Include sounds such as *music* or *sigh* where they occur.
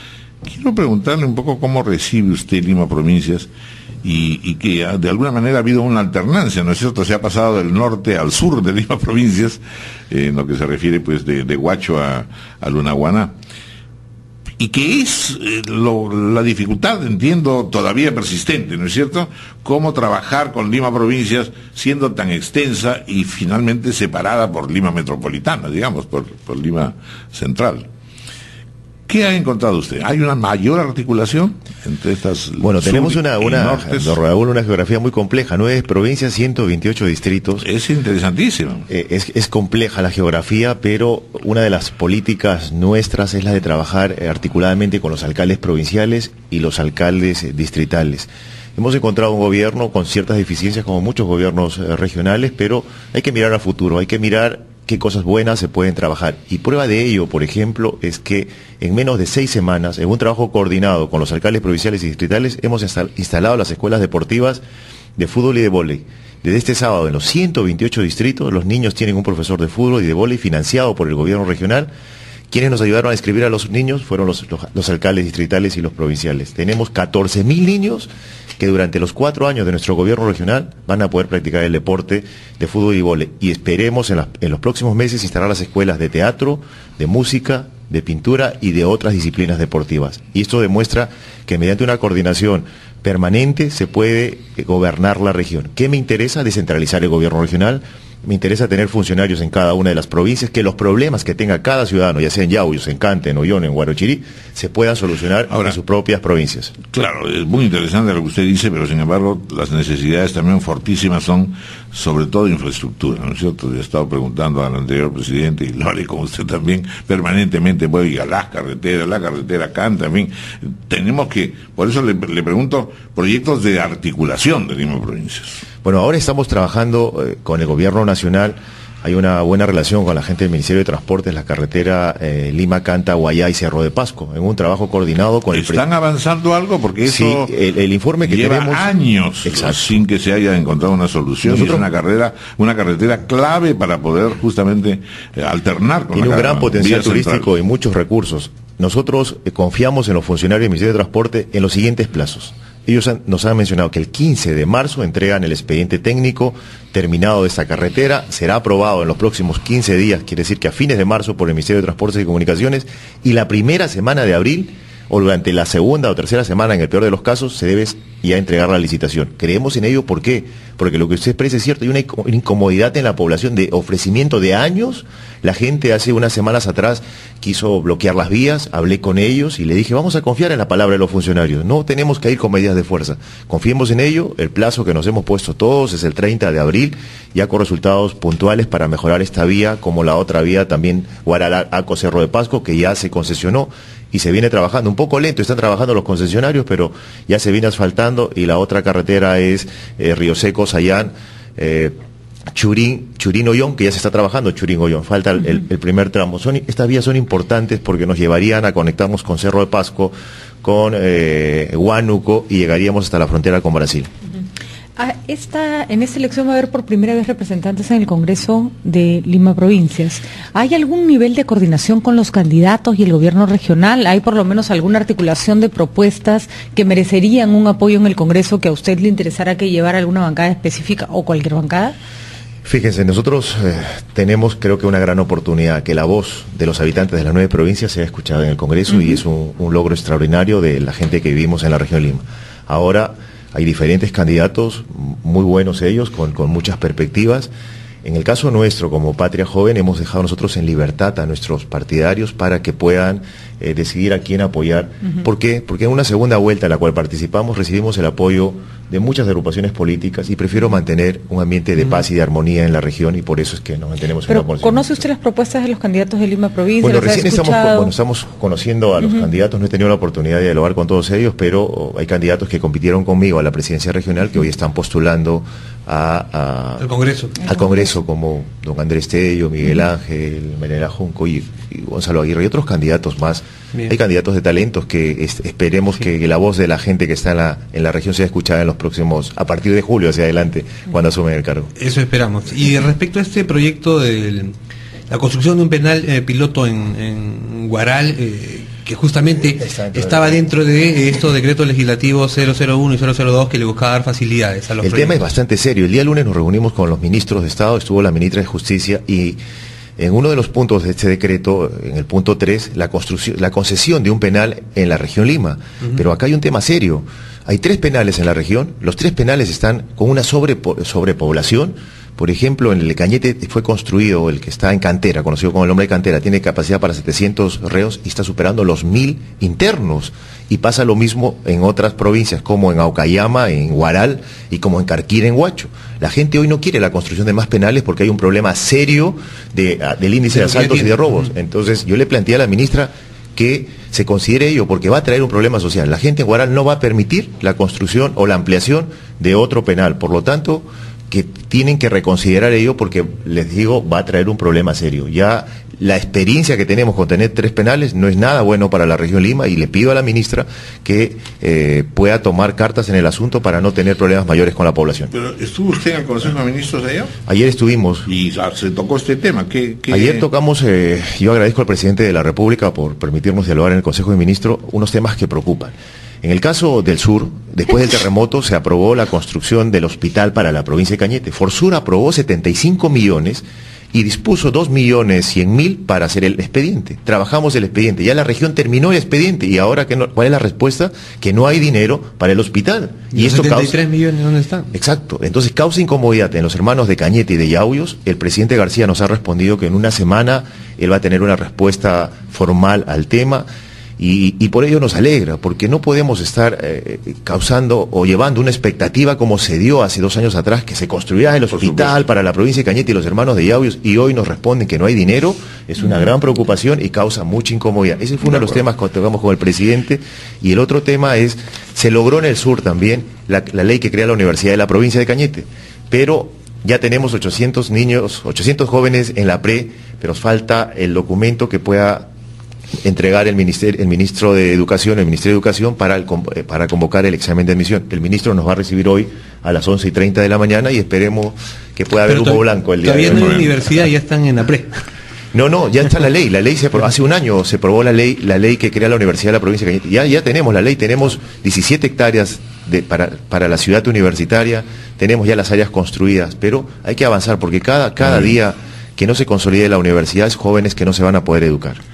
quiero preguntarle un poco cómo recibe usted Lima Provincias y, que de alguna manera ha habido una alternancia, ¿no es cierto? Se ha pasado del norte al sur de Lima *laughs* provincias, eh, en lo que se refiere pues de, Huacho a, a Lunaguaná. Y que es eh, la dificultad, entiendo, todavía persistente, ¿no es cierto? Cómo trabajar con Lima provincias siendo tan extensa y finalmente separada por Lima metropolitana, digamos, por Lima central. ¿Qué ha encontrado usted? ¿Hay una mayor articulación entre estas Bueno, tenemos una, una, una geografía muy compleja, nueve provincias, 128 distritos. Es interesantísimo. Eh, es, compleja la geografía, pero una de las políticas nuestras es la de trabajar eh, articuladamente con los alcaldes provinciales y los alcaldes eh, distritales. Hemos encontrado un gobierno con ciertas deficiencias como muchos gobiernos regionales, pero hay que mirar al futuro, hay que mirar qué cosas buenas se pueden trabajar. Y prueba de ello, por ejemplo, es que en menos de seis semanas, en un trabajo coordinado con los alcaldes provinciales y distritales, hemos instalado las escuelas deportivas de fútbol y de vóley. Desde este sábado, en los 128 distritos, los niños tienen un profesor de fútbol y de vóley financiado por el gobierno regional. Quienes nos ayudaron a escribir a los niños fueron los, alcaldes distritales y los provinciales. Tenemos 14.000 niños que durante los cuatro años de nuestro gobierno regional van a poder practicar el deporte de fútbol y vole. Y esperemos en, los próximos meses instalar las escuelas de teatro, de música, de pintura y de otras disciplinas deportivas. Y esto demuestra que mediante una coordinación permanente se puede gobernar la región. ¿Qué me interesa? Descentralizar el gobierno regional me interesa tener funcionarios en cada una de las provincias, que los problemas que tenga cada ciudadano, ya sea en Yauyos, en Cante, en Ollón, en Guarochirí, se puedan solucionar en sus propias provincias. Claro, es muy interesante lo que usted dice, pero sin embargo las necesidades también fortísimas son sobre todo infraestructura, ¿no es cierto? Yo he estado preguntando al anterior presidente, y lo haré con usted también, permanentemente, voy a las carreteras, la carretera Cante, también. Tenemos que, por eso le, le pregunto, proyectos de articulación de Lima Provincias. Bueno, ahora estamos trabajando eh, con el gobierno nacional. Hay una buena relación con la gente del Ministerio de Transportes, la carretera eh, Lima, Canta, Guayá y Cerro de Pasco, en un trabajo coordinado con el... ¿Están avanzando algo? Porque eso sí, el, informe que lleva tenemos... años sin que se haya encontrado una solución. es una, carrera, una carretera clave para poder justamente eh, alternar con Tiene un gran potencial turístico y muchos recursos. Nosotros confiamos en los funcionarios del Ministerio de Transporte en los siguientes plazos. Ellos nos han mencionado que el 15 de marzo entregan el expediente técnico terminado de esta carretera, será aprobado en los próximos 15 días, quiere decir que a fines de marzo por el Ministerio de Transportes y Comunicaciones, y la primera semana de abril o durante la segunda o tercera semana, en el peor de los casos, se debe ya entregar la licitación. Creemos en ello, ¿por qué? Porque lo que usted expresa es cierto, hay una incomodidad en la población de ofrecimiento de años. La gente hace unas semanas atrás quiso bloquear las vías, hablé con ellos y le dije, vamos a confiar en la palabra de los funcionarios, no tenemos que ir con medidas de fuerza. Confiemos en ello, el plazo que nos hemos puesto todos es el 30 de abril, ya con resultados puntuales para mejorar esta vía, como la otra vía también, Guaralaco Cerro de Pasco, que ya se concesionó y se viene trabajando un poco lento, están trabajando los concesionarios, pero ya se viene asfaltando y la otra carretera es eh, Río Seco, Sayán, eh, Churín, Churín Ollón, que ya se está trabajando, Churín Ollón, falta el, primer tramo. Son, estas vías son importantes porque nos llevarían a conectarnos con Cerro de Pasco, con eh, Huánuco y llegaríamos hasta la frontera con Brasil. Ah, esta, en esta elección va a haber por primera vez representantes en el Congreso de Lima Provincias. ¿Hay algún nivel de coordinación con los candidatos y el gobierno regional? ¿Hay por lo menos alguna articulación de propuestas que merecerían un apoyo en el Congreso que a usted le interesara que llevara alguna bancada específica o cualquier bancada? Fíjense, nosotros eh, tenemos creo que una gran oportunidad que la voz de los habitantes de las nueve provincias sea escuchada en el Congreso y es un, un logro extraordinario de la gente que vivimos en la región de Lima. Ahora hay diferentes candidatos, muy buenos ellos, con, muchas perspectivas. En el caso nuestro, como Patria Joven, hemos dejado nosotros en libertad a nuestros partidarios para que puedan eh, decidir a quién apoyar. ¿Por qué? Porque en una segunda vuelta en la cual participamos recibimos el apoyo de muchas agrupaciones políticas y prefiero mantener un ambiente de paz y de armonía en la región y por eso es que nos mantenemos Pero, en la ¿Conoce usted las propuestas de los candidatos de Lima Provincia? Bueno, recién estamos, estamos conociendo a los candidatos, no he tenido la oportunidad de dialogar con todos ellos, pero hay candidatos que compitieron conmigo a la presidencia regional que hoy están postulando a, al Congreso. Al Congreso, como don Andrés Tello, Miguel Ángel, Menela Junco y, Gonzalo Aguirre y otros candidatos más. Hay candidatos de talentos que esperemos que, la voz de la gente que está en la, en la región sea escuchada en los próximos, a partir de julio hacia adelante, cuando asumen el cargo. Eso esperamos. Y respecto a este proyecto de la construcción de un penal eh, piloto en, Guaral, eh, que justamente estaba dentro de estos decretos legislativos 001 y 002 que le buscaba dar facilidades a los El tema es bastante serio. El día lunes nos reunimos con los ministros de Estado, estuvo la ministra de Justicia y en uno de los puntos de este decreto, en el punto 3, la, construcción, la concesión de un penal en la región Lima. Pero acá hay un tema serio. Hay tres penales en la región, los tres penales están con una sobrepoblación por ejemplo, en el Cañete fue construido el que está en cantera, conocido como el hombre de cantera, tiene capacidad para 700 reos y está superando los 1000 internos. Y pasa lo mismo en otras provincias, como en Aucayama, en Guaral y como en Carquira, en Huacho. La gente hoy no quiere la construcción de más penales porque hay un problema serio ah, del índice de asaltos y de robos. Entonces, yo le planteé a la ministra que se considere ello porque va a traer un problema social. La gente en Guaral no va a permitir la construcción o la ampliación de otro penal. Por lo tanto, que tienen que reconsiderar ello porque, les digo, va a traer un problema serio. Ya la experiencia que tenemos con tener tres penales no es nada bueno para la región Lima y le pido a la ministra que eh, pueda tomar cartas en el asunto para no tener problemas mayores con la población. ¿Pero estuvo usted en el Consejo de Ministros allá? Ayer estuvimos. ¿Y se tocó este tema? ¿Qué, Ayer tocamos, eh, yo agradezco al presidente de la República por permitirnos dialogar en el Consejo de Ministros unos temas que preocupan. En el caso del sur, después del terremoto se aprobó la construcción del hospital para la provincia de Cañete. Forsur aprobó 75 millones y dispuso 2 millones 100 mil para hacer el expediente. Trabajamos el expediente, ya la región terminó el expediente y ahora ¿cuál es la respuesta? Que no hay dinero para el hospital. ¿Y, esto 73 millones dónde están? Exacto. Entonces causa incomodidad en los hermanos de Cañete y de Yauyos. El presidente García nos ha respondido que en una semana él va a tener una respuesta formal al tema. Y, por ello nos alegra, porque no podemos estar eh, causando o llevando una expectativa como se dio hace dos años atrás, que se construía el hospital para la provincia de Cañete y los hermanos de Yauyos, y hoy nos responden que no hay dinero, es una gran preocupación y causa mucha incomodidad. Ese fue uno de los temas que tocamos con el presidente, y el otro tema es, se logró en el sur también la, la ley que crea la Universidad de la provincia de Cañete, pero ya tenemos 800 niños, 800 jóvenes en la pre, pero falta el documento que pueda entregar el, ministerio, el ministro de Educación, el Ministerio de Educación, para, el, eh, para convocar el examen de admisión. El ministro nos va a recibir hoy a las 11 y 30 de la mañana y esperemos que pueda haber humo blanco el día Todavía en la universidad ya están en la pre. No, no, ya está la ley. La ley se hace un año se aprobó la ley, la ley que crea la Universidad de la Provincia de Cañete. Ya, ya tenemos la ley, tenemos 17 hectáreas de, para, para, la ciudad universitaria, tenemos ya las áreas construidas, pero hay que avanzar porque cada, cada día que no se consolide la universidad es jóvenes que no se van a poder educar.